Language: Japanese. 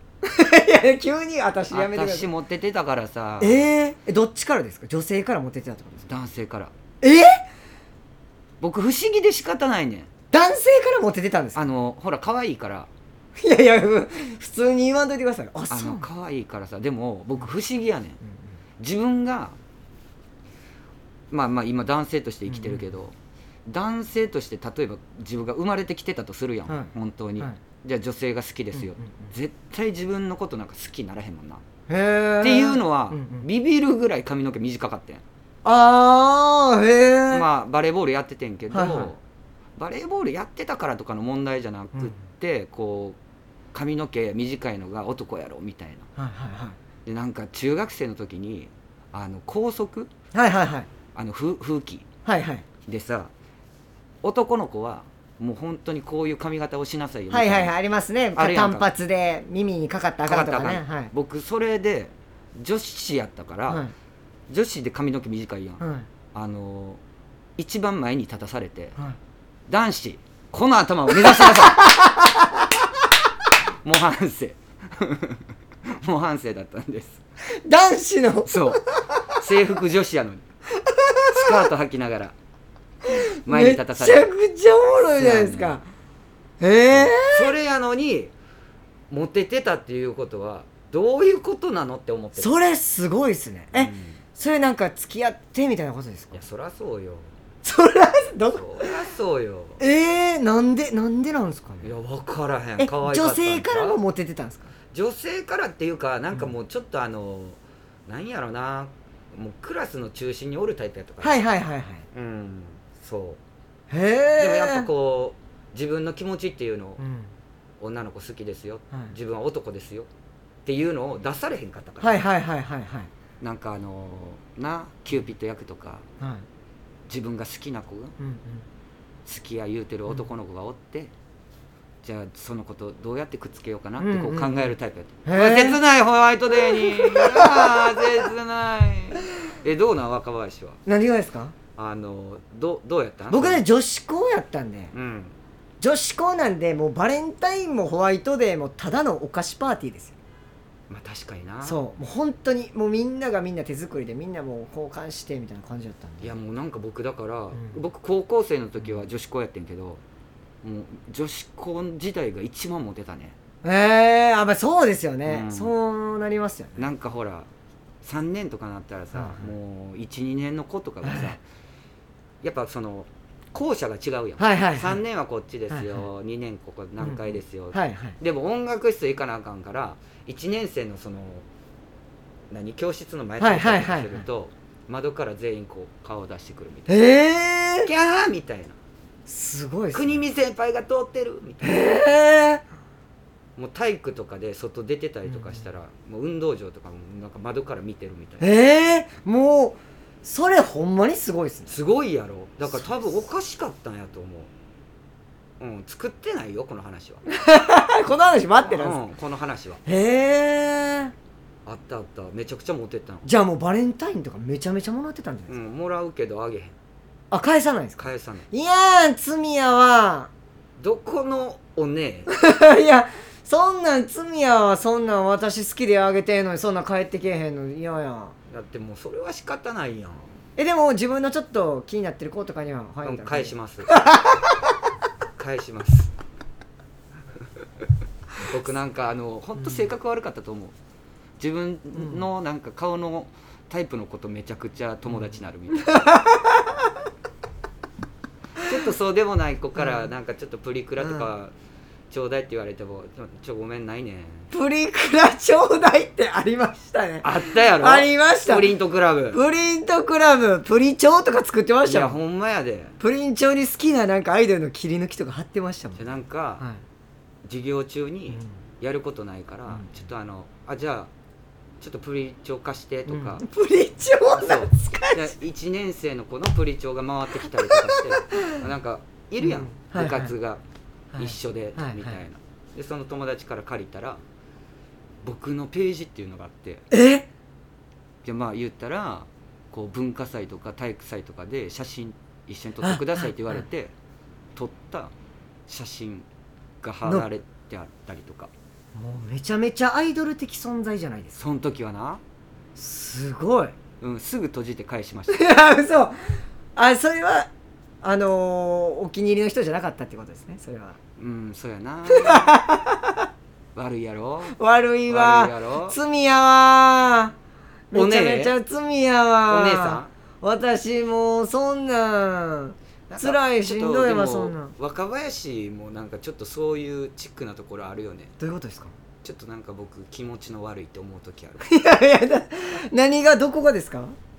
や急に私やめてくださ私いモテてたからさえーえどっちからですか女性からモテてたってことですか男性からえー僕不思議で仕方ないねん男性からモテてたんですかあのほら可愛いからいやいやふ普通に言わんといてくださいああそうの可愛いからさでも僕不思議やうねんんうん自分がまあまあ今男性として生きてるけど、男性として例えば自分が生まれてきてたとするやん、はい本当に、はいじゃあ女性が好きですよ、うんうんうん絶対自分のことなんか好きにならへんもんな、へーっていうのは、うんうんビビるぐらい髪の毛短かってん、ああへえ、まあバレーボールやっててんけど、はいはいバレーボールやってたからとかの問題じゃなくって、こう髪の毛短いのが男やろみたいなはいはでなんか中学生の時にあの校則いはいはいはいあの風風紀はいはいでさ男の子はもう本当にこういう髪型をしなさいよみはたいいな、はいはいありますねあるやん単か発で耳にかかったあかんとかねかかったらあかんはい僕それで女子やったから、はい女子で髪の毛短いやん、はいあのー一番前に立たされてはい男子この頭を目指しなさい もう反省もう反省だったんです男子のそう制服女子やのにスカート履きながら前に立たされ めちゃてくちゃおもろいじゃないですかへえそれやのにモテてたっていうことはどういうことなのって思ってるそれすごいですねえ、うんそれなんか付き合ってみたいなことですいかやそりゃそうよそれどこそりゃそうよえー、なんでなんでなんですかいねや分からへんえ可愛女性かかったらんちゃうもモテてたんですか女性からっていうかなんかもうちょっとあの、なんやろなもうクラスの中心におるタイプやったからはいはいはいはいうんそうへえでもやっぱこう自分の気持ちっていうのをうん女の子好きですよはい自分は男ですよっていうのを出されへんかったから、はいはいはいはいはいなんかあのなキューピッド役とかはい自分が好きな子がうんうん好きや言うてる男の子がおって、じゃあそのことどうやってくっつけようかなってこうんううんう考んえるタイプやった、へうわー切ないホワイトデーにあー切ないえどうなん若林は何がですかあのどうどうやったん僕ね女子校やったんでうん女子校なんでもうバレンタインもホワイトデーもただのお菓子パーティーですよまあ確かになそうもう本当にもうみんながみんな手作りでみんなもう交換してみたいな感じだったんでやもうなんか僕だから、ん僕高校生の時は女子校やってんけどもう女子校時代が一番モテたねええー、あまあそうですよね、うんそうなりますよねなんかほら3年とかなったらさ、はいもう12年の子とかがさ、はいやっぱその校舎が違うやん、はいはいはい3年はこっちですよ、はい2年ここ何回ですよ、はいはいでも音楽室行かなあかんから1年生のその何教室の前とかはいはいはいはいすると窓から全員こう顔出してくるみたいええな「キャー!」みたいなー、すごい「ですね国見先輩が通ってる!」みたいな。ええもう体育とかで外出てたりとかしたら、もう運動場とかもなんか窓から見てるみたいなええもうそれほんまにすごいですねすごいやろだから多分おかしかったんやと思ううん作ってないよこの話はこの話待ってなんですかうんこの話はへえあったあっためちゃくちゃモテたのじゃあもうバレンタインとかめちゃめちゃもらってたんじゃないうですか、んもらうけどあげへんあ返さないんですか返さないいやー罪やわ どこのおねいやそんなん罪やわそんなん私好きであげてんのにそんなん帰ってけえへんの嫌やえだってもうそれは仕方ないやん、えでも自分のちょっと気になってる子とかには入うんんだ返しまます 返します僕なんかあの本当性格悪かったと思う、自分のなんか顔のタイプのことめちゃくちゃ友達になるみ たいな、ちょっとそうでもない子からなんかちょっとプリクラとかちょうだいって言われても「ちょちょごめんないねん プリクラちょうだいってありましたね」あったやろありましたプリントクラブプリントクラブプリチョウとか作ってましいたやよほんまやでプリンチョウに好きななんかアイドルの切り抜きとか貼ってましたもんじゃあなんか、は授業中い、にやることないから、うんちょっとあのあじゃあちょっとプリチョ貸してとか、うんプリチョウ懐かしい1年生の子のプリチョが回ってきたりとかして なんかいるやん、うんはいはい部活が一緒で、はいみたいな、はいでその友達から借りたら僕のページっていうのがあってえじゃあまあ言ったらこう文化祭とか体育祭とかで写真一緒に撮ってくださいって言われて撮った写真が貼られてあったりとかもうめちゃめちゃアイドル的存在じゃないですかその時はなすごいうん、すぐ閉じて返しましいや嘘あそれはあのーお気に入りの人じゃなかったってことですねそれはうんそう やな悪いやろ悪い悪いやわろ罪やわおめちねゃえめちゃ罪やわお姉さ私もうそんなんん辛いしんどいわちょそっとでもんなん若林もなんかちょっとそういうチックなところあるよねどういうことですかちょっとなんか僕気持ちの悪いって思う時あ いるやいやだ何がどこがですか